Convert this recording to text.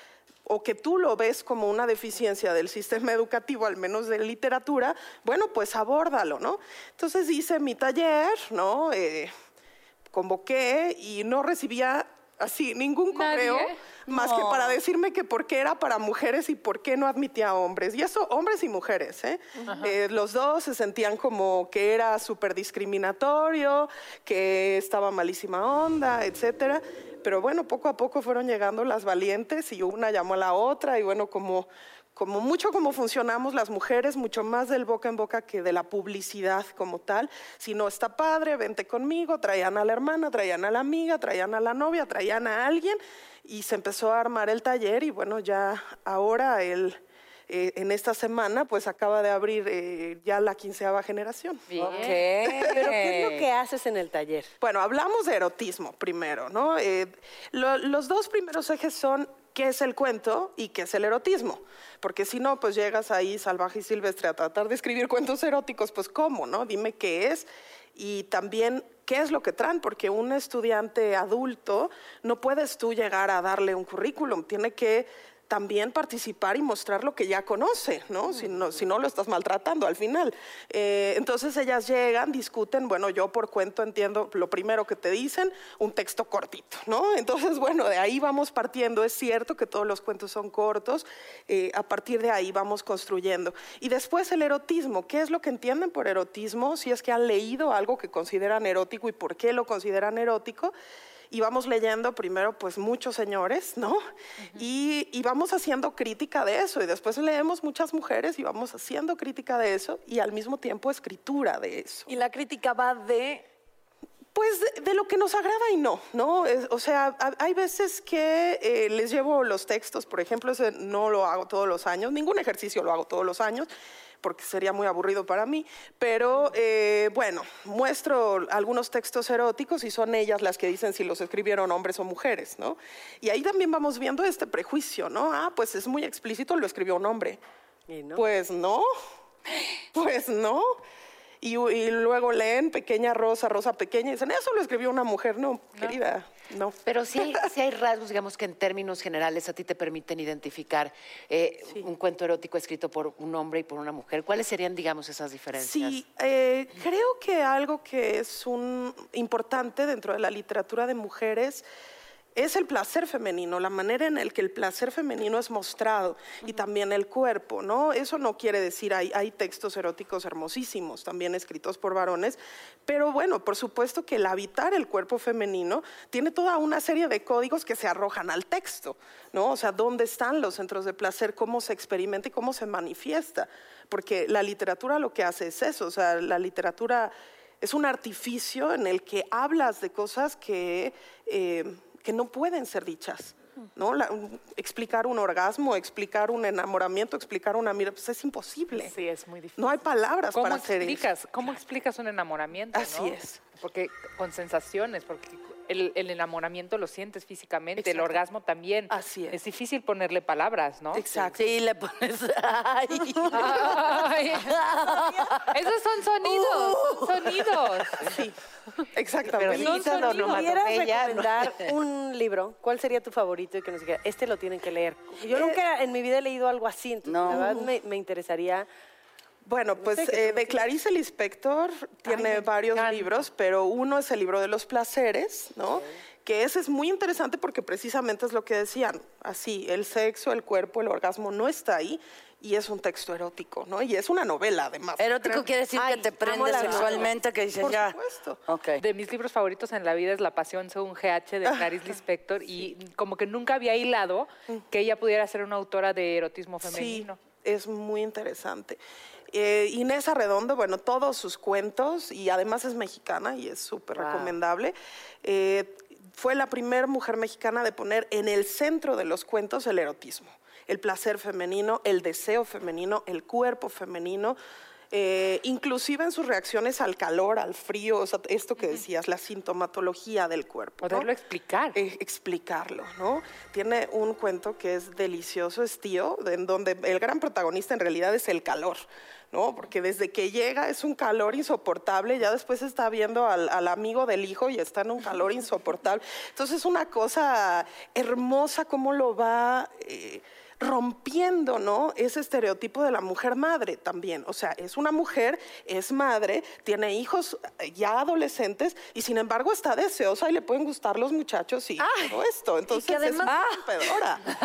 o que tú lo ves como una deficiencia del sistema educativo, al menos de literatura, bueno, pues abórdalo, ¿no? Entonces hice mi taller, ¿no? Eh, convoqué y no recibía así ningún correo Nadie. más que para decirme que por qué era para mujeres y por qué no admitía hombres. Y eso, hombres y mujeres, ¿eh? Eh, los dos se sentían como que era súper discriminatorio, que estaba malísima onda, etcétera. Pero bueno, poco a poco fueron llegando las valientes y una llamó a la otra y bueno, como, como mucho como funcionamos las mujeres, mucho más del boca en boca que de la publicidad como tal. Si no está padre, vente conmigo, traían a la hermana, traían a la amiga, traían a la novia, traían a alguien y se empezó a armar el taller y bueno, ya ahora el, eh, en esta semana pues acaba de abrir eh, ya la quinceava generación. ¿Pero qué es lo que haces en el taller? Bueno, hablamos de erotismo primero, ¿no? Eh, lo- los dos primeros ejes son qué es el cuento y qué es el erotismo. Porque si no, pues llegas ahí salvaje y silvestre a tratar de escribir cuentos eróticos, pues ¿cómo, no? Dime qué es y también qué es lo que traen, porque un estudiante adulto no puedes tú llegar a darle un currículum, tiene que también participar y mostrar lo que ya conoce, ¿no? Si no, lo estás maltratando al final. Eh, entonces ellas llegan, discuten, bueno, yo por cuento entiendo lo primero que te dicen, un texto cortito, ¿no? Entonces, bueno, de ahí vamos partiendo. Es cierto que todos los cuentos son cortos, eh, a partir de ahí vamos construyendo. Y después el erotismo, ¿qué es lo que entienden por erotismo? Si es que han leído algo que consideran erótico y por qué lo consideran erótico y vamos leyendo primero pues muchos señores, ¿no? y, y vamos haciendo crítica de eso y después leemos muchas mujeres y vamos haciendo crítica de eso y al mismo tiempo escritura de eso. Y la crítica va de Pues de, de lo que nos agrada y no, ¿no? Es- o sea, ha- hay veces que eh, les llevo los textos, por ejemplo, ese no lo hago todos los años, ningún ejercicio lo hago todos los años, porque sería muy aburrido para mí, pero eh, bueno, muestro algunos textos eróticos y son ellas las que dicen si los escribieron hombres o mujeres, ¿no? Y ahí también vamos viendo este prejuicio, ¿no? Ah, pues es muy explícito, lo escribió un hombre. Y no. Pues no, pues no. Y, y luego leen Pequeña Rosa, Rosa Pequeña, y dicen, eso lo escribió una mujer. No, querida. No. Pero sí hay, sí hay rasgos, digamos, que en términos generales a ti te permiten identificar eh, un cuento erótico escrito por un hombre y por una mujer. ¿Cuáles serían, digamos, esas diferencias? Sí, eh, creo que algo que es un importante dentro de la literatura de mujeres es el placer femenino, la manera en la que el placer femenino es mostrado y también el cuerpo, ¿no? Eso no quiere decir, hay, hay textos eróticos hermosísimos, también escritos por varones, pero bueno, por supuesto que el habitar el cuerpo femenino tiene toda una serie de códigos que se arrojan al texto, ¿no? O sea, ¿dónde están los centros de placer? ¿Cómo se experimenta y cómo se manifiesta? Porque la literatura lo que hace es eso, o sea, la literatura es un artificio en el que hablas de cosas que... eh, que no pueden ser dichas. ¿no? La- explicar un orgasmo, explicar un enamoramiento, explicar una mirada, pues es imposible. Sí, es muy difícil. No hay palabras ¿Cómo para hacer eso. explicas, ¿Cómo explicas un enamoramiento? Así no? es. Porque con sensaciones, porque el, el enamoramiento lo sientes físicamente, el Exacto. orgasmo también. Así es. Es difícil ponerle palabras, ¿no? Exacto. Sí, le pones. Ay. Ay, esos son sonidos, Uh. son sonidos. Sí, exactamente. Pero son si pudieras onomatopeya, ¿no? recomendar un libro, ¿cuál sería tu favorito y que nos diga, este lo tienen que leer? Yo Eh, nunca en mi vida he leído algo así, entonces No. la verdad me, me interesaría. Bueno, pues sé, eh, de Clarice Lispector tiene varios libros, pero uno es el libro de los placeres, ¿no? Que ese es muy interesante porque precisamente es lo que decían, así, el sexo, el cuerpo, el orgasmo no está ahí y es un texto erótico, ¿no? Y es una novela además. Erótico quiere decir Ay, que te prende sexualmente, que dices Por ya. supuesto. Ok. De mis libros favoritos en la vida es La Pasión según GH de Clarice Lispector y como que nunca había hilado que ella pudiera ser una autora de erotismo femenino. Sí, es muy interesante. Eh, Inés Arredondo, bueno, todos sus cuentos, y además es mexicana y es súper Wow. recomendable. Eh, fue la primera mujer mexicana de poner en el centro de los cuentos el erotismo, el placer femenino, el deseo femenino, el cuerpo femenino. Eh, inclusive en sus reacciones al calor, al frío, o sea, esto que decías, la sintomatología del cuerpo. ¿no? Poderlo explicar. eh, explicarlo, ¿no? Tiene un cuento que es delicioso, es tío, de- en donde el gran protagonista en realidad es el calor, ¿no? Porque desde que llega es un calor insoportable, ya después está viendo al, al amigo del hijo y está en un calor insoportable. Entonces es una cosa hermosa cómo lo va... eh, rompiendo, ¿no? Ese estereotipo de la mujer madre también. O sea, es una mujer, es madre, tiene hijos eh, ya adolescentes y sin embargo está deseosa y le pueden gustar los muchachos y todo esto. Entonces además- es rompedora.